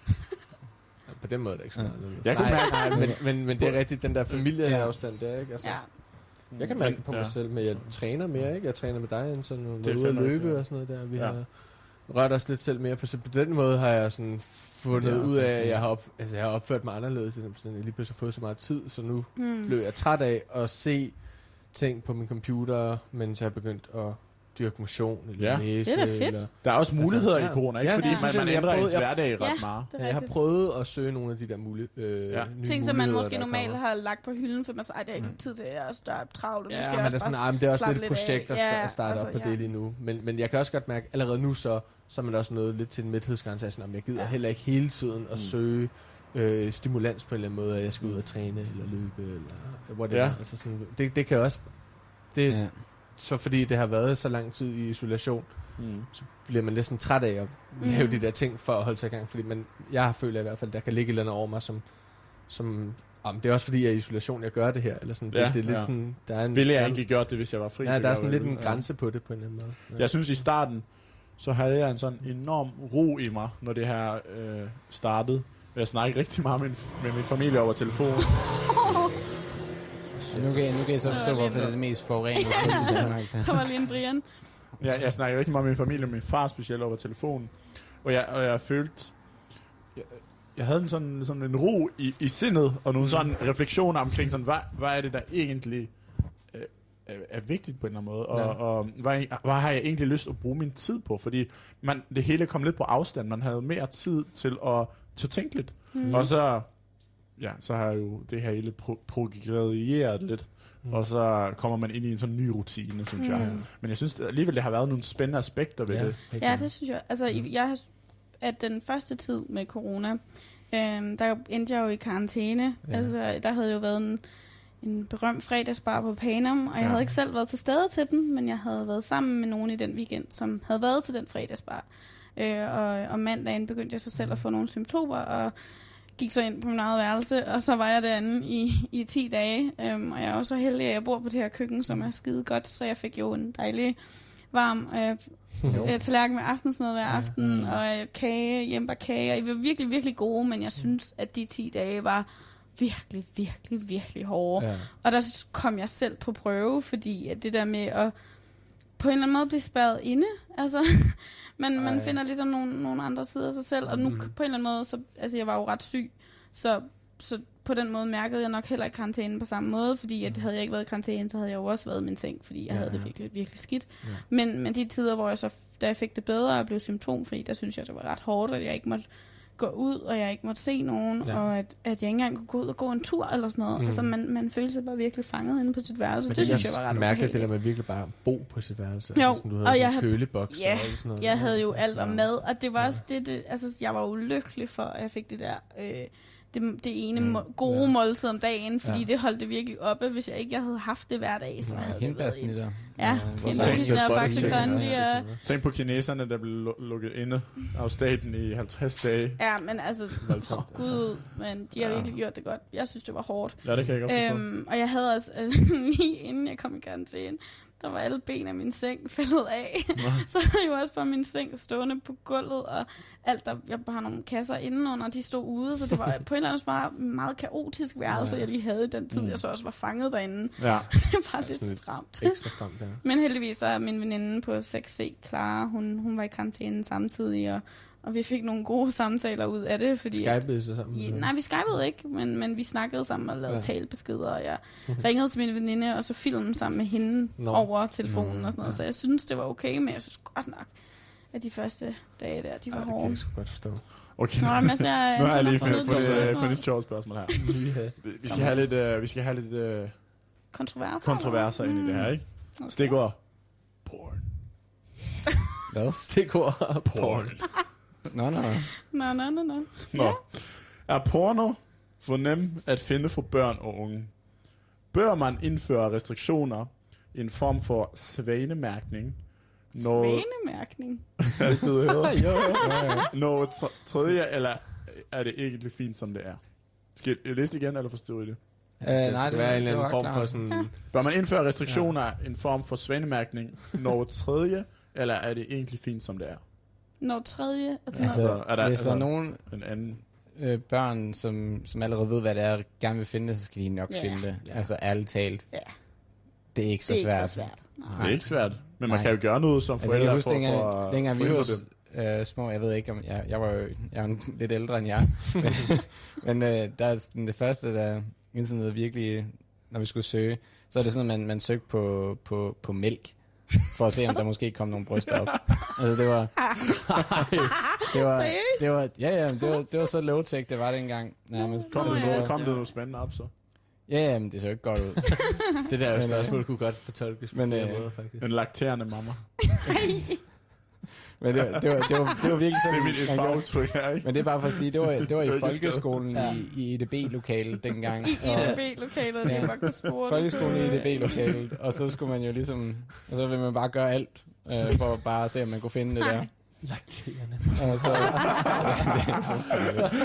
På den måde er det ikke så Ja. meget. Jeg kunne nej, mærke- nej, men, men, men det er rigtigt, den der familieafstand der, ikke? Altså, Ja. Jeg kan mærke det på mig Ja. selv, men jeg træner mere, ikke? Jeg træner med dig, end sådan Det noget ude at løbe ja. og sådan noget der. Vi Ja. har rørt os lidt selv mere på, så på den måde har jeg sådan fundet Det ud af, at jeg har, op, altså, jeg har opført mig anderledes, end sådan, jeg lige pludselig har fået så meget tid, så nu Hmm. blev jeg træt af at se ting på min computer, mens jeg har begyndt at dyrke motion eller Ja. læse. Det er da fedt. Eller, Der er også muligheder Altså, i corona, ikke? ja, Fordi det man, man jeg, jeg ændrer ens hverdag ret Ja. meget. Ja, jeg har prøvet at søge nogle af de der mulige, øh, Ja. nye Ting, som man måske der normalt har lagt på hylden, for man siger, det er ikke tid til, at der er travlt. Ja, skal men jeg det er, også sådan, bare ah, men det er også lidt et lidt af." projekt at Ja, sta- starte altså, op på ja. det lige nu. Men, men jeg kan også godt mærke, allerede nu så, så er man også nået lidt til en midthedsgrænse sådan, om jeg gider Ja. heller ikke hele tiden at Mm. søge øh, stimulans på en eller anden måde, at jeg skal ud og træne eller løbe eller whatever. Ja. Altså sådan, det, det kan også... Det, Ja. Så fordi det har været så lang tid i isolation, Mm. så bliver man næsten træt af at lave Mm. de der ting for at holde sig i gang. Fordi man, jeg har følt i hvert fald, der kan ligge et eller andet over mig, som... som om det er også fordi, jeg er i isolation, jeg gør det her. Eller sådan. Ja, det, det er lidt ja. sådan, der er en, Ville jeg en- egentlig gjort det, hvis jeg var fri Ja, til at der er gøre, sådan lidt en? Ja. grænse på det på en eller anden måde. Ja. Jeg synes i starten, så havde jeg en sådan enorm ro i mig, når det her øh, startede. Jeg snakkede rigtig meget med min, med min familie over telefon. Nu, kan, nu kan I så forstå, hvorfor det er det mest forurenede i Danmark. Der var lige en Brian. Jeg, jeg snakkede rigtig meget med min familie, min far specielt over telefonen. Og jeg, og jeg følte... Jeg, jeg havde en sådan, sådan en ro i, i sindet, og nogle sådan refleksioner omkring, sådan, hvad, hvad er det, der egentlig øh, er, er vigtigt på en eller anden måde, og, Ja. og hvad, hvad har jeg egentlig lyst at bruge min tid på, fordi man, det hele kom lidt på afstand, man havde mere tid til at, til at tænke lidt, Mm. og så, ja, så har jo det her hele pro- progredieret lidt, Mm. og så kommer man ind i en sådan ny rutine, synes jeg. Mm. Men jeg synes alligevel, det har været nogle spændende aspekter ved Ja, det. Ja, det synes jeg. Altså, i- jeg har, at den første tid med corona, øhm, der endte jeg jo i karantæne. Ja. Altså, der havde jo været en, en berømt fredagsbar på Panum, og jeg Ja. havde ikke selv været til stede til den, men jeg havde været sammen med nogen i den weekend, som havde været til den fredagsbar. Øh, og om mandagen begyndte jeg så selv at få nogle symptomer, og gik så ind på min eget værelse, og så var jeg derinde i, i 10 dage. Øhm, og jeg er også så heldig, at jeg bor på det her køkken, som er skide godt, så jeg fik jo en dejlig varm øh, øh, tallerken med aftensmad hver aften, og øh, kage, hjemmebagkage, og I var virkelig, virkelig gode, men jeg synes, at de 10 dage var virkelig, virkelig, virkelig hårde. Ja. Og der kom jeg selv på prøve, fordi at det der med at på en eller anden måde blive spærret inde, altså, man, man finder ligesom nogle, nogle andre sider af sig selv, og nu Mhm. på en eller anden måde, så, altså jeg var jo ret syg, så, så på den måde mærkede jeg nok heller ikke karantænen på samme måde, fordi at havde jeg ikke været i karantæne, så havde jeg jo også været i min seng, fordi jeg Ja, havde det virkelig, virkelig skidt. Ja. Men, men de tider, hvor jeg så, da jeg fik det bedre og blev symptomfri, der synes jeg, det var ret hårdt, at jeg ikke måtte gå ud, og jeg ikke måtte se nogen, Ja. og at, at jeg ikke engang kunne gå ud og gå en tur eller sådan noget. Mm. Altså, man, man følte sig bare virkelig fanget inde på sit værelse. Men det, synes jeg var ret mærkeligt, det der med virkelig bare bo på sit værelse. Jo, altså, sådan, du havde og jeg havde- køleboks ja, og sådan noget. Jeg havde jo alt om mad, og det var Ja. også det, det, altså jeg var ulykkelig for, at jeg fik det der, øh, det, det ene Mm, må, gode ja. måltid om dagen, fordi Ja. det holdt det virkelig oppe, hvis jeg ikke jeg havde haft det hver dag, så Ja, havde det været Hindbærsnitter. Ja, hindbærsnitter, og... Tænk på kineserne, der blev lu- lukket inde af staten i 50 dage. Ja, men altså, Voldsomt, altså. gud, men de har Ja. virkelig gjort det godt. Jeg synes, det var hårdt. Ja, det kan jeg godt forstå. Øhm, og jeg havde også, altså, lige inden jeg kom i karantæne, der var alle ben af min seng faldet af. så havde jeg jo også bare min seng stående på gulvet, og alt der, jeg har nogle kasser indenunder, de stod ude, så det var på en eller anden bare en meget kaotisk værelse, Ja. jeg lige havde i den tid, Mm. jeg så også var fanget derinde. Ja. Det var lidt lidt stramt. Ekstra stramt, ja. Men heldigvis så er min veninde på 6C, Clara, hun, hun var i karantæne samtidig, og, og vi fik nogle gode samtaler ud af det, fordi... at- Skype så sammen. i, nej, vi skypede ikke, men, men vi snakkede sammen og lavede Ja. ja. talebeskeder, og jeg ringede til min veninde, og så filmede sammen med hende. Nå. over telefonen Nå, og sådan noget. ja. Så jeg synes, det var okay, men jeg synes godt nok, at de første dage der, de var Ej, det kan hårde. jeg godt forstå. Okay. Nå, men altså, jeg, nu har jeg lige fundet fundet, et fundet, et sjovt spørgsmål her. Ja. Vi- skal have lidt, uh, vi skal have lidt uh, Kontroverser. kontroverser ind i det her, ikke? Okay. Stikord. Porn. Hvad? Stikord. Porn. Nå, nå. Nå, nå, nå, nå. Nå. Er porno for nem at finde for børn og unge? Bør man indføre restriktioner en form for svanemærkning. Når, Svanemærkning. er det det, det hedder? jo, jo. Når tr- tredje, eller er det egentlig fint, som det er? Skal jeg læse det igen, eller forstår I det? Øh, det skal være en eller anden form klart. for sådan... Bør man indføre restriktioner ja. en form for svanemærkning når tredje, eller er det egentlig fint, som det er? Når tredje, altså, Altså, når, Altså, er der- hvis der er altså- nogen En anden... øh, børn, som, som allerede ved, hvad det er, gerne vil finde det, så skal de nok Ja. finde det. Ja. Altså ærligt talt. Ja. Det er ikke så det er svært. ikke så svært. Nej. Det er ikke svært, men man Nej. kan jo gøre noget som Altså, jeg forældre kan huske, for, dengang, for, at dengang vi var øh, små, jeg ved ikke om, jeg, jeg var jo jeg er jo lidt ældre end jer, men, men øh, der er sådan det første, der internettet virkelig, når vi skulle søge, så er det sådan, at man, man søgte på, på, på mælk, for at se, om der måske kom nogle bryster op. Altså, det var... det var, Seriøst? det var, ja, ja, det var, det var så low-tech, det var dengang. Nærmest. Kom, Nå, det, noget, kom det noget spændende op, så? Ja, ja, men det så ikke godt ud. Det der Men, øh, spørgsmål kunne godt fortolkes på men, flere øh, måder, faktisk. En lakterende mamma. Men det, var- det, var, det, var, det var virkelig Det sådan... er mit fagudtryk her, ikke? Men det er bare for at sige, det var, det var Det var i folkeskolen i, i EDB-lokalet dengang. Og IDB-lokalet, det bare kunne spore det folkeskolen i EDB-lokalet. Og så skulle man jo ligesom... Og så ville man bare gøre alt, øh, for at bare se, om man kunne finde det der. Lakterende. Og så,